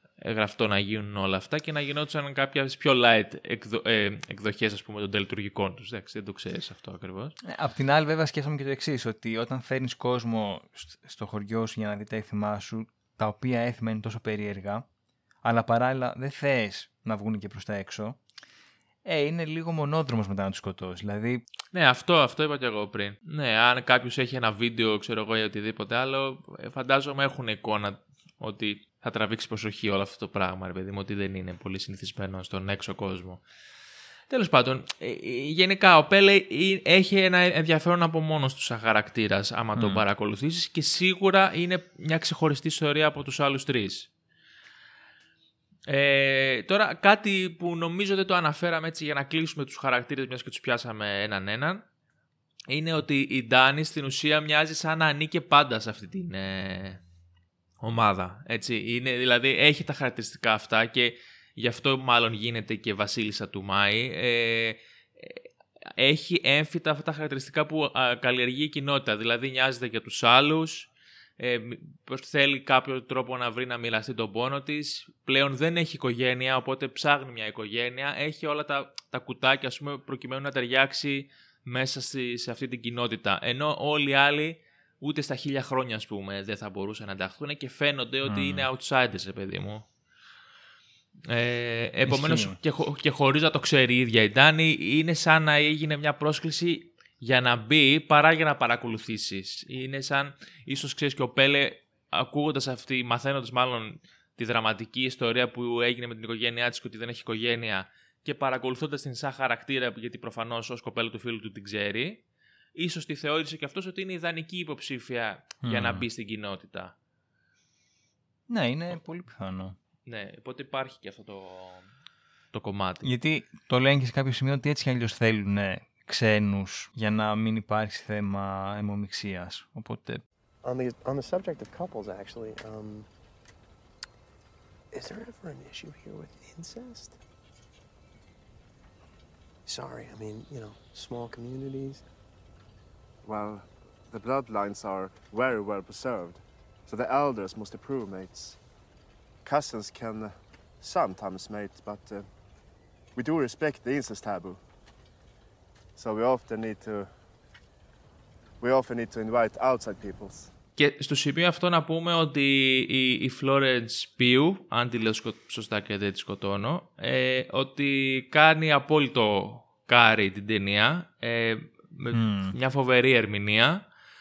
γραφτό να γίνουν όλα αυτά και να γινόντουσαν κάποιες πιο light εκδο, ε, εκδοχές, ας πούμε, των τελετουργικών τους. Δεν το ξέρεις αυτό ακριβώς. Ε, Απ' την άλλη, βέβαια, σκέφτομαι και το εξής: Ότι όταν φέρνεις κόσμο σ- στο χωριό σου για να δει τα έθιμά σου, τα οποία έθιμα είναι τόσο περίεργα, αλλά παράλληλα δεν θες να βγουν και προς τα έξω, ε, είναι λίγο μονόδρομος μετά να τους σκοτώσεις. Δηλαδή, Ναι, αυτό, αυτό είπα και εγώ πριν. Ναι, αν κάποιος έχει ένα βίντεο, ξέρω εγώ, ή οτιδήποτε άλλο, ε, φαντάζομαι έχουν εικόνα ότι θα τραβήξει προσοχή όλο αυτό το πράγμα, ρε παιδί μου, ότι δεν είναι πολύ συνηθισμένο στον έξω κόσμο. Τέλος πάντων, ε, ε, γενικά ο Πέλε ε, έχει ένα ενδιαφέρον από μόνος του σαν χαρακτήρας, άμα τον Μμ. παρακολουθήσεις, και σίγουρα είναι μια ξεχωριστή ιστορία από τους άλλους τρεις. Ε, τώρα κάτι που νομίζω δεν το αναφέραμε έτσι για να κλείσουμε τους χαρακτήρες μιας και τους πιάσαμε έναν έναν είναι ότι η Ντάνη στην ουσία μοιάζει σαν να ανήκε πάντα σε αυτή την ε, ομάδα. Έτσι. Είναι, δηλαδή έχει τα χαρακτηριστικά αυτά και γι' αυτό μάλλον γίνεται και βασίλισσα του Μάη. Ε, ε, έχει έμφυτα αυτά τα χαρακτηριστικά που α, καλλιεργεί η κοινότητα. Δηλαδή νοιάζεται για τους άλλους, ε, μ- πως θέλει κάποιο τρόπο να βρει να μοιραστεί τον πόνο της. Πλέον δεν έχει οικογένεια, οπότε ψάχνει μια οικογένεια. Έχει όλα τα, τα κουτάκια, ας πούμε, προκειμένου να ταιριάξει μέσα στη, σε αυτή την κοινότητα. Ενώ όλοι οι άλλοι ούτε στα χίλια χρόνια, ας πούμε, δεν θα μπορούσαν να ενταχθούν και φαίνονται ότι Μμμ. είναι outsiders, ρε παιδί μου. Ε, επομένως, Ισχύει. και, χω- και χωρίς να το ξέρει η ίδια η Ντάνη, είναι σαν να έγινε μια πρόσκληση για να μπει παρά για να παρακολουθήσεις. Είναι σαν, ίσως ξέρεις και ο Πέλε, ακούγοντας αυτή, μαθαίνοντας μάλλον τη δραματική ιστορία που έγινε με την οικογένειά της και ότι δεν έχει οικογένεια και παρακολουθώντας την σαν χαρακτήρα, γιατί προφανώς ως κοπέλα του φίλου του την ξέρει, ίσως τη θεώρησε και αυτός ότι είναι ιδανική υποψήφια για να Μμμ. μπει στην κοινότητα. ναι, είναι πολύ πιθανό. Ναι, οπότε υπάρχει και αυτό το, το κομμάτι. Γιατί το λένε και σε κάποιο σημείο ότι έτσι κι αλλιώς θέλουν ξένους για να μην θέμα. Οπότε... On the, on the subject of couples, actually, um, is there ever an issue here with incest? Sorry, I mean, you know, small communities. Well, the bloodlines are very well preserved, so the elders must approve mates. Cousins can sometimes mate, but uh, we do respect the incest taboo. Και στο σημείο αυτό να πούμε ότι η, η Florence Pugh, αν τη λέω σκο- σωστά και δεν τη σκοτώνω, ε, ότι κάνει απόλυτο κάρι την ταινία, ε, με μια φοβερή ερμηνεία.